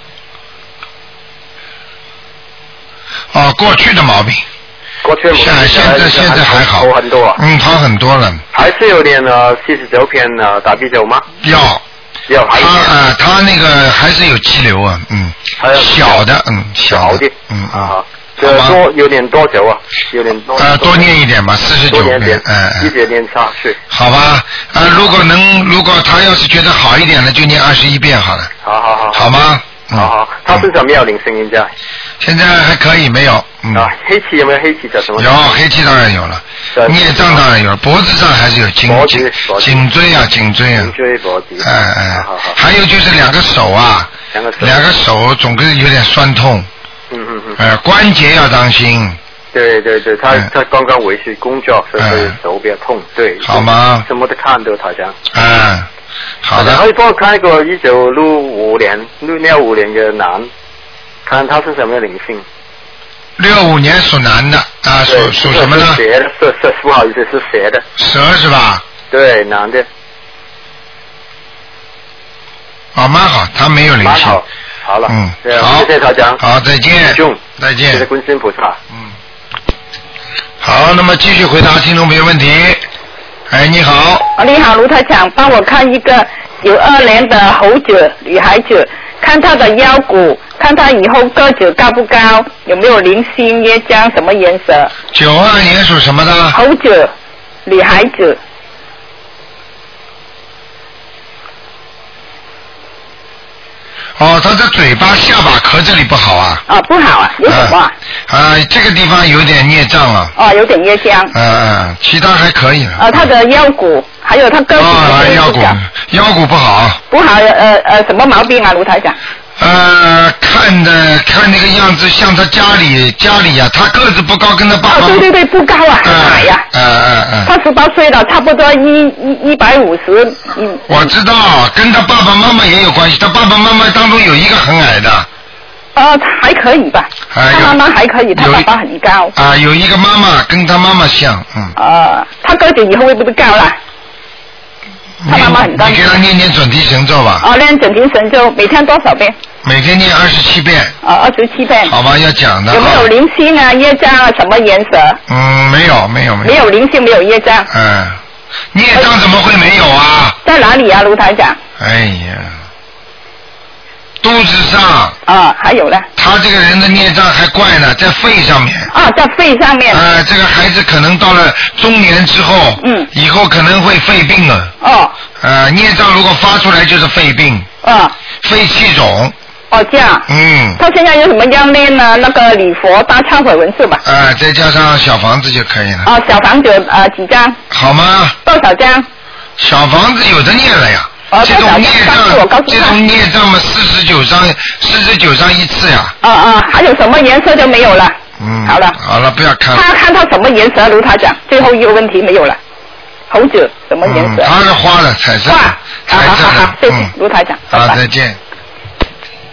哦，过去的毛病，过去现啊现在现在还好好很多啊，嗯，好很多了，还是有点呃四十九片呃打啤酒吗？要要还他有啊、他那个还是有肌瘤啊，嗯，还有小的，嗯，小好的的，嗯啊，啊，这好吧多有点多久啊？有点多呃，多念一点吧，四十多九念遍，点嗯，嗯一点点下去。好吧，呃，如果能，如果他要是觉得好一点了，就念二十一遍好了，好好好，好吗？嗯，好好，他身上没有灵性人家现在还可以没有？嗯，啊，黑气有没有黑气叫什么？有黑气当然有了，对孽障当然有了，脖子上还是有颈脖子颈脖子颈椎啊，颈椎啊颈，椎脖子。哎哎好好好，，还有就是两个手啊，两个手两个手总归有点酸痛，嗯嗯嗯，呃，关节要当心，对对对，他嗯他刚刚维系工作，所以嗯手比较痛，对。好吗什么都看都好像。嗯，好可以的，帮我看一个一九六五年六六五年的男，看他是什么灵性。六五年属男的啊，属对属什么呢是？蛇的，是是不好意思，是蛇的。蛇是吧？对，男的，啊，蛮好，他没有灵蛮性。好，好了，嗯这样好谢谢台长，好，再见师兄，再见嗯谢谢观世音菩萨，好，那么继续回答听众朋友问题。哎，你好，哦你好，卢台长，帮我看一个九二年的猴子女孩子，看她的腰骨，看她以后个子高不高，有没有零星椰浆，什么颜色？九二年属什么的？猴子女孩子，哦，他的嘴巴、下巴壳这里不好啊。啊，不好啊，有什么啊？啊，这个地方有点孽障啊了。哦，有点椰浆。嗯、嗯，其他还可以了。呃，她的腰骨，还有她个子啊，腰骨腰骨不好，不好，呃呃，什么毛病啊，卢台长？呃，看的看那个样子，像他家里家里呀、他个子不高，跟他爸爸。哦，对对对，不高啊，矮呀、嗯嗯嗯，她十八岁了，差不多一一一百五十，嗯，我知道，跟他爸爸妈妈也有关系。他爸爸妈妈当中有一个很矮的，呃，还可以吧。哎她有妈妈还可以，她爸爸很高。啊、有一个妈妈跟他妈妈像，嗯。呃，她个子以后会不会高啦？他妈妈很你给他念念准提神咒吧，哦，练整天神咒每天多少遍？每天念二十七遍，哦，二十七遍。好吧？要讲的有没啊有。灵性啊？业障啊？什么颜色？嗯，没有，没有，没有。没有灵性，没有业障，嗯，孽障怎么会没有啊？在哪里啊，卢台长？哎呀，肚子上。啊，还有呢。他这个人的孽障还怪呢，在肺上面。啊，在肺上面。啊，这个孩子可能到了中年之后，嗯，以后可能会肺病了。哦。呃，孽障如果发出来就是肺病。啊。肺气肿。哦，这样。嗯，她现在有什么要念呢？那个礼佛大忏悔文是吧？啊，再加上小房子就可以了，啊，小房子呃几张？好吗？多少张？小房子有的念了呀。哦这多少种孽张上次我告诉障，他这种孽障嘛，四十九张，四十九张一次呀。啊啊，还有什么颜色就没有了？嗯。好了好了，不要看了。他看到什么颜色？卢台长，最后一个问题没有了。猴子什么颜嗯，色？他是花的，彩色的，彩色的，嗯。卢台长。好，再见。